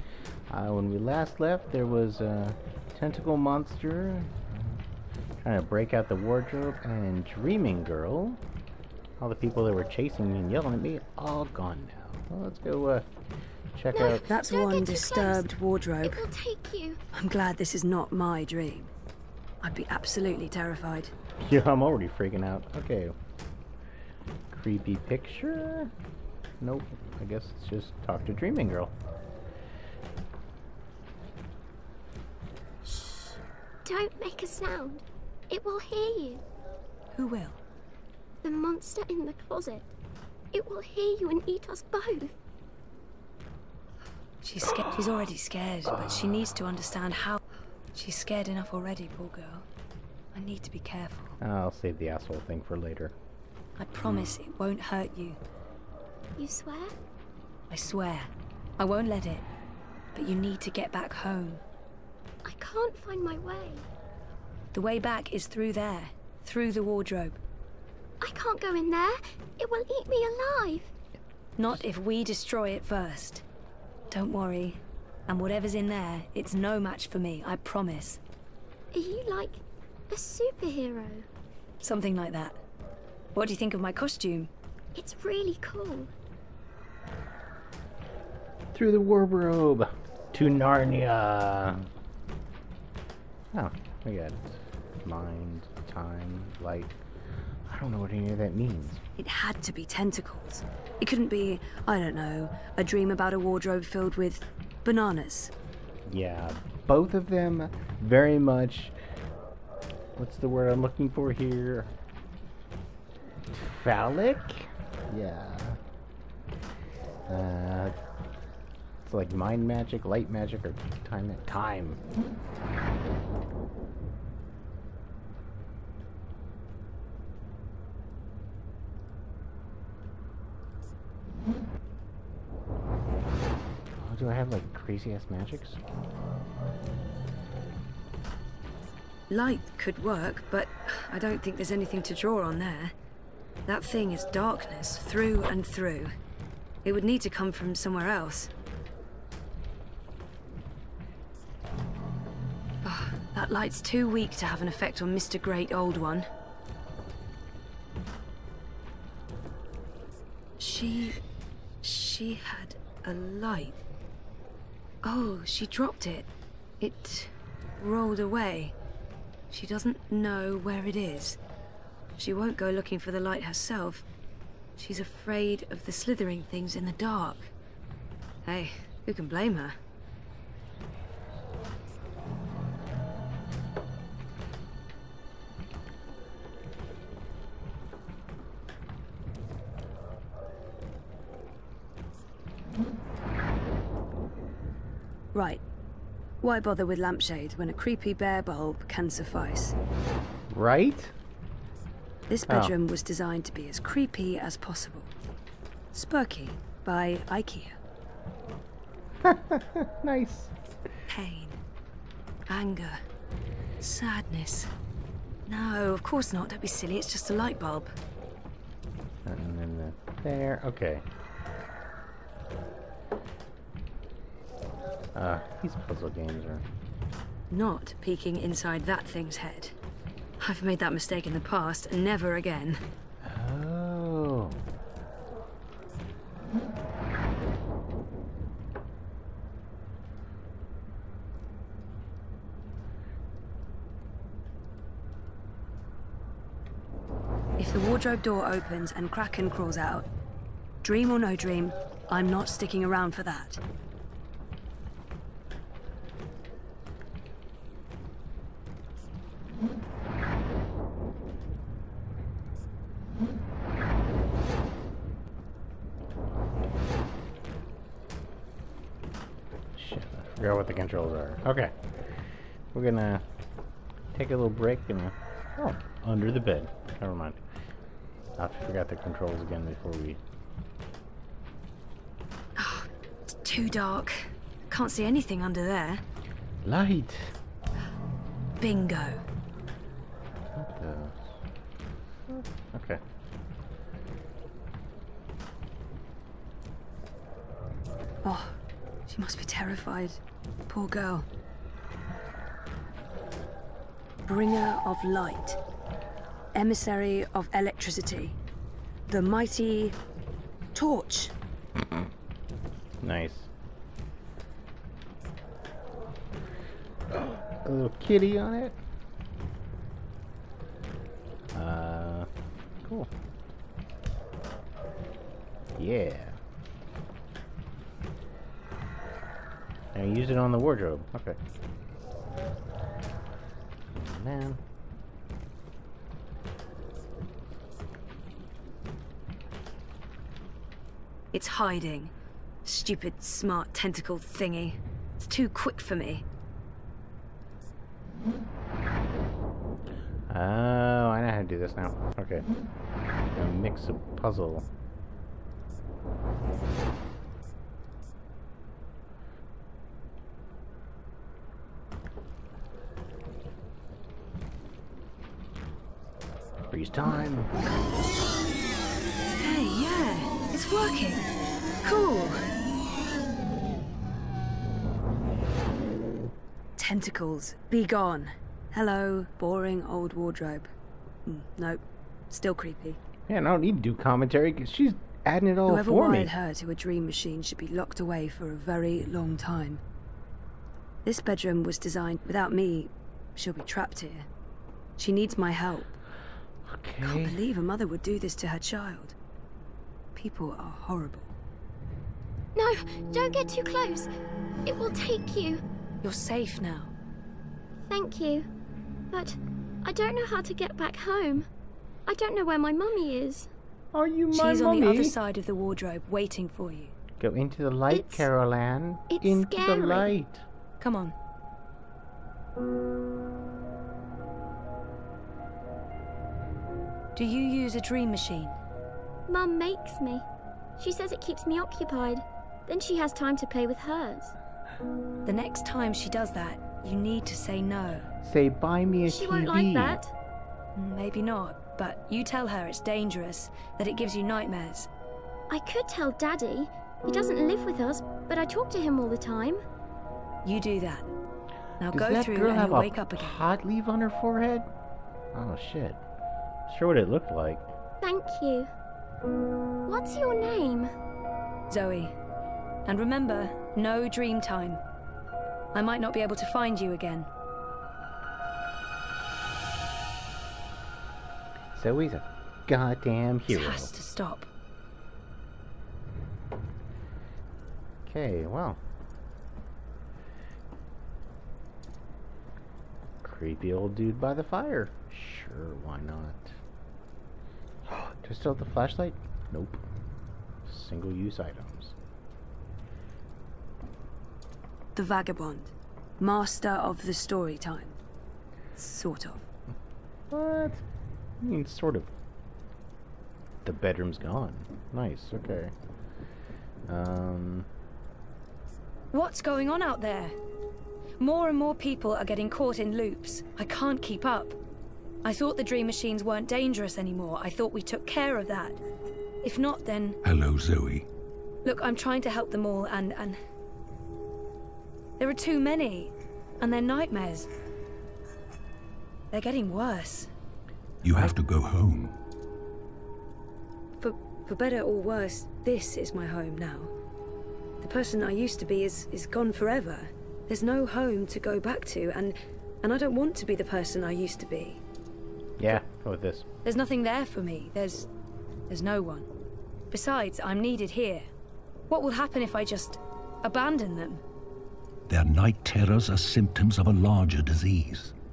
Uh, when we last left, there was a tentacle monster trying to break out the wardrobe, and Dreaming Girl. All the people that were chasing me and yelling at me, all gone now. Well, let's go uh, check No. out. That's one disturbed close. wardrobe. It will take you. I'm glad this is not my dream. I'd be absolutely terrified. Yeah, I'm already freaking out. Okay. Creepy picture? Nope. I guess it's just talk to Dreaming Girl. Don't make a sound. It will hear you. Who will? The monster in the closet. It will hear you and eat us both. She's scared. She's already scared, but she needs to understand how. She's scared enough already, poor girl. I need to be careful. I'll save the asshole thing for later. I promise it won't hurt you. You swear? I swear. I won't let it. But you need to get back home. I can't find my way. The way back is through there, through the wardrobe. I can't go in there. It will eat me alive. Not if we destroy it first. Don't worry. And whatever's in there, it's no match for me, I promise. Are you like a superhero? Something like that. What do you think of my costume? It's really cool. Through the wardrobe to Narnia. Oh, I got mind, time, light. I don't know what any of that means. It had to be tentacles. It couldn't be, I don't know, a dream about a wardrobe filled with bananas. Yeah, both of them very much. What's the word I'm looking for here? Phallic? Yeah. Uh, it's like mind magic, light magic, or time. Time. Oh, do I have like crazy ass magics? Light could work, but I don't think there's anything to draw on there. That thing is darkness, through and through. It would need to come from somewhere else. Ah, that light's too weak to have an effect on Mr. Great Old One. She... she had a light. Oh, she dropped it. It rolled away. She doesn't know where it is. She won't go looking for the light herself. She's afraid of the slithering things in the dark. Hey, who can blame her? Why bother with lampshade when a creepy bare bulb can suffice? Right? This Oh. bedroom was designed to be as creepy as possible. Spooky by IKEA. Nice. Pain, anger, sadness. No, of course not. Don't be silly. It's just a light bulb. And then the, there. Okay. Uh, these puzzle games are. Not peeking inside that thing's head. I've made that mistake in the past, and never again. Oh. If the wardrobe door opens and Kraken crawls out, dream or no dream, I'm not sticking around for that. Forgot what the controls are. Okay. We're gonna take a little break and. Oh, under the bed. Never mind. I forgot the controls again before we. It's too dark. Can't see anything under there. Light! Bingo. What the? Okay. Oh, she must be terrified. Poor girl. Bringer of light. Emissary of electricity. The mighty torch. Nice. A little kitty on it. Uh, cool. Yeah. And use it on the wardrobe. Okay. Oh, man. It's hiding. Stupid, smart tentacle thingy. It's too quick for me. Oh, I know how to do this now. Okay. Gonna mix a puzzle. Time. Hey, yeah, it's working. Cool. Tentacles, be gone. Hello, boring old wardrobe. Mm, nope, still creepy. Man, I don't need to do commentary 'cause she's adding it all Whoever for me. Whoever wired her to a dream machine should be locked away for a very long time. This bedroom was designed without me. She'll be trapped here. She needs my help. Can't believe a mother would do this to her child. People are horrible. No, don't get too close. It will take you. You're safe now. Thank you. But I don't know how to get back home. I don't know where my mummy is. Are you my She's on the other side of the wardrobe, waiting for you. Go into the light, It's- Carol Anne. it's into scary. the light. Come on. Do you use a dream machine? Mum makes me. She says it keeps me occupied. Then she has time to play with hers. The next time she does that, you need to say no. Say, buy me a She TV. won't like that. Maybe not, but you tell her it's dangerous, that it gives you nightmares. I could tell Daddy. He doesn't live with us, but I talk to him all the time. You do that. Now Does go that through girl and have you'll a wake up again. Hot leave on her forehead? Oh shit. Sure what it looked like. Thank you. What's your name? Zoe. And remember, no dream time. I might not be able to find you again. Zoe's a goddamn This hero. has to stop. Okay, well. Creepy old dude by the fire. Sure, why not? Do I still have the flashlight? Nope. Single use items. The Vagabond. Master of the story time. Sort of. What? I mean, sort of. The bedroom's gone. Nice, okay. Um. What's going on out there? More and more people are getting caught in loops. I can't keep up. I thought the dream machines weren't dangerous anymore. I thought we took care of that. If not, then. Hello, Zoe. Look, I'm trying to help them all, and. and. There are too many. And they're nightmares. They're getting worse. You have to go home. For, for better or worse, this is my home now. The person I used to be is, is gone forever. There's no home to go back to, and, and I don't want to be the person I used to be. Yeah, go with this. There's nothing there for me. There's. there's no one. Besides, I'm needed here. What will happen if I just abandon them? Their night terrors are symptoms of a larger disease.